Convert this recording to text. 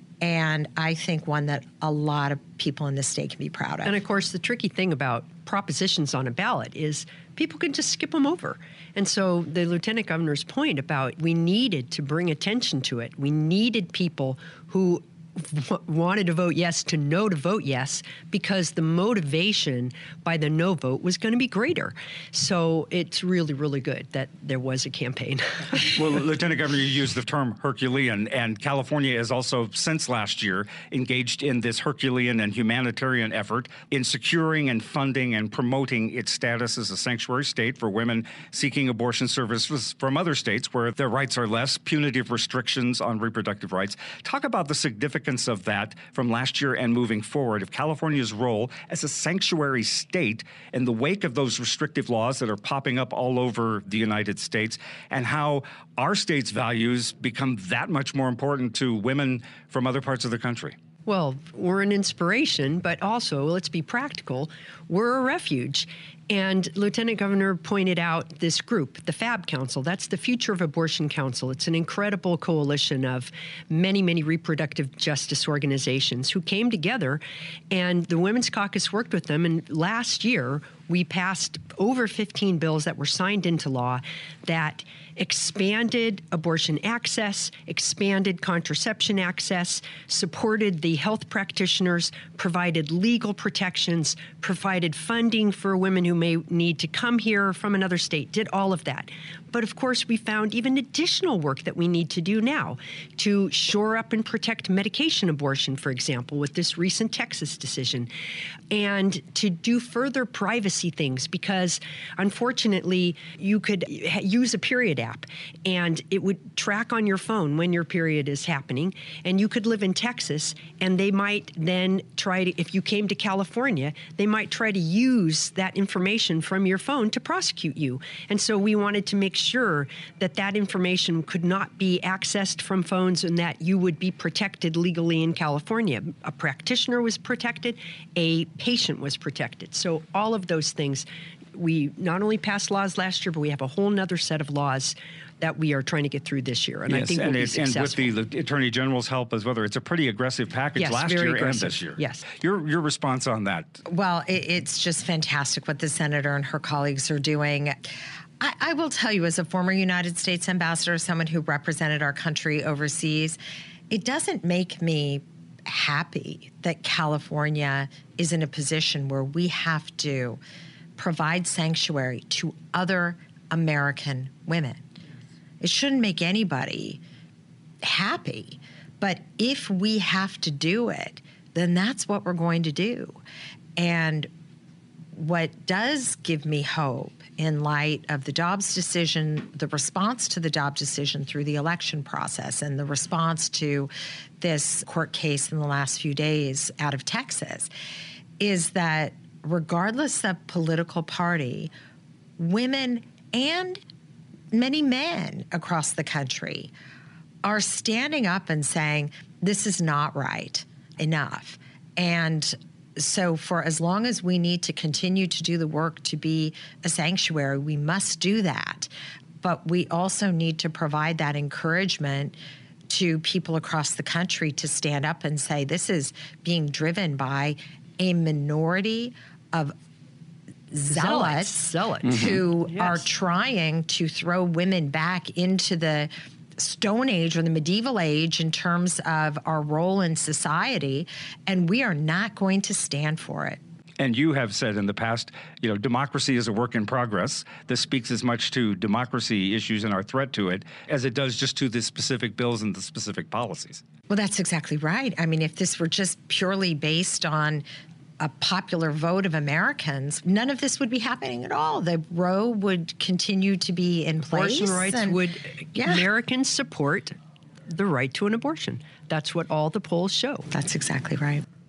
And I think one that a lot of people in the state can be proud of. And of course, the tricky thing about propositions on a ballot is people can just skip them over. And so the lieutenant governor's point about we needed to bring attention to it, we needed people who wanted to vote yes to no to vote yes because the motivation by the no vote was going to be greater. So it's really, really good that there was a campaign. well, Lieutenant Governor, you used the term Herculean, and California has also, since last year, engaged in this Herculean and humanitarian effort in securing and funding and promoting its status as a sanctuary state for women seeking abortion services from other states where their rights are less, punitive restrictions on reproductive rights. Talk about the significance significance of that from last year and moving forward of California's role as a sanctuary state in the wake of those restrictive laws that are popping up all over the United States, and how our state's values become that much more important to women from other parts of the country. Well, we're an inspiration, but also, let's be practical, we're a refuge. And Lieutenant Governor pointed out this group, the FAB Council. That's the Future of Abortion Council. It's an incredible coalition of many, many reproductive justice organizations who came together, and the Women's Caucus worked with them. And last year, we passed over 15 bills that were signed into law that expanded abortion access, expanded contraception access, supported the health practitioners, provided legal protections, provided funding for women who may need to come here from another state, did all of that. But of course, we found even additional work that we need to do now to shore up and protect medication abortion, for example, with this recent Texas decision, and to do further privacy things because unfortunately, you could use a period app and it would track on your phone when your period is happening, and you could live in Texas and they might then try to, if you came to California, they might try to use that information from your phone to prosecute you. And so we wanted to make sure that that information could not be accessed from phones and that you would be protected legally in California. A practitioner was protected, a patient was protected. So all of those things, we not only passed laws last year, but we have a whole other set of laws that we are trying to get through this year. And yes, I think and, we'll it, and with the Attorney General's help as well, it's a pretty aggressive package yes, last year aggressive. and this year. Yes. Your, your response on that? Well, it, it's just fantastic what the Senator and her colleagues are doing. I, I will tell you, as a former United States ambassador, someone who represented our country overseas, it doesn't make me happy that California is in a position where we have to provide sanctuary to other American women. It shouldn't make anybody happy. But if we have to do it, then that's what we're going to do. And what does give me hope in light of the Dobbs decision, the response to the Dobbs decision through the election process, and the response to this court case in the last few days out of Texas, is that regardless of political party, women and many men across the country are standing up and saying, this is not right enough. And so, for as long as we need to continue to do the work to be a sanctuary, we must do that. But we also need to provide that encouragement to people across the country to stand up and say, this is being driven by a minority of zealots, zealots. Mm-hmm. who yes. are trying to throw women back into the Stone Age or the medieval age in terms of our role in society, and we are not going to stand for it. And you have said in the past, you know, democracy is a work in progress. This speaks as much to democracy issues and our threat to it as it does just to the specific bills and the specific policies. Well, that's exactly right. I mean, if this were just purely based on a popular vote of Americans, none of this would be happening at all. The Roe would continue to be in place. Abortion rights and, would yeah. Americans support the right to an abortion. That's what all the polls show. That's exactly right.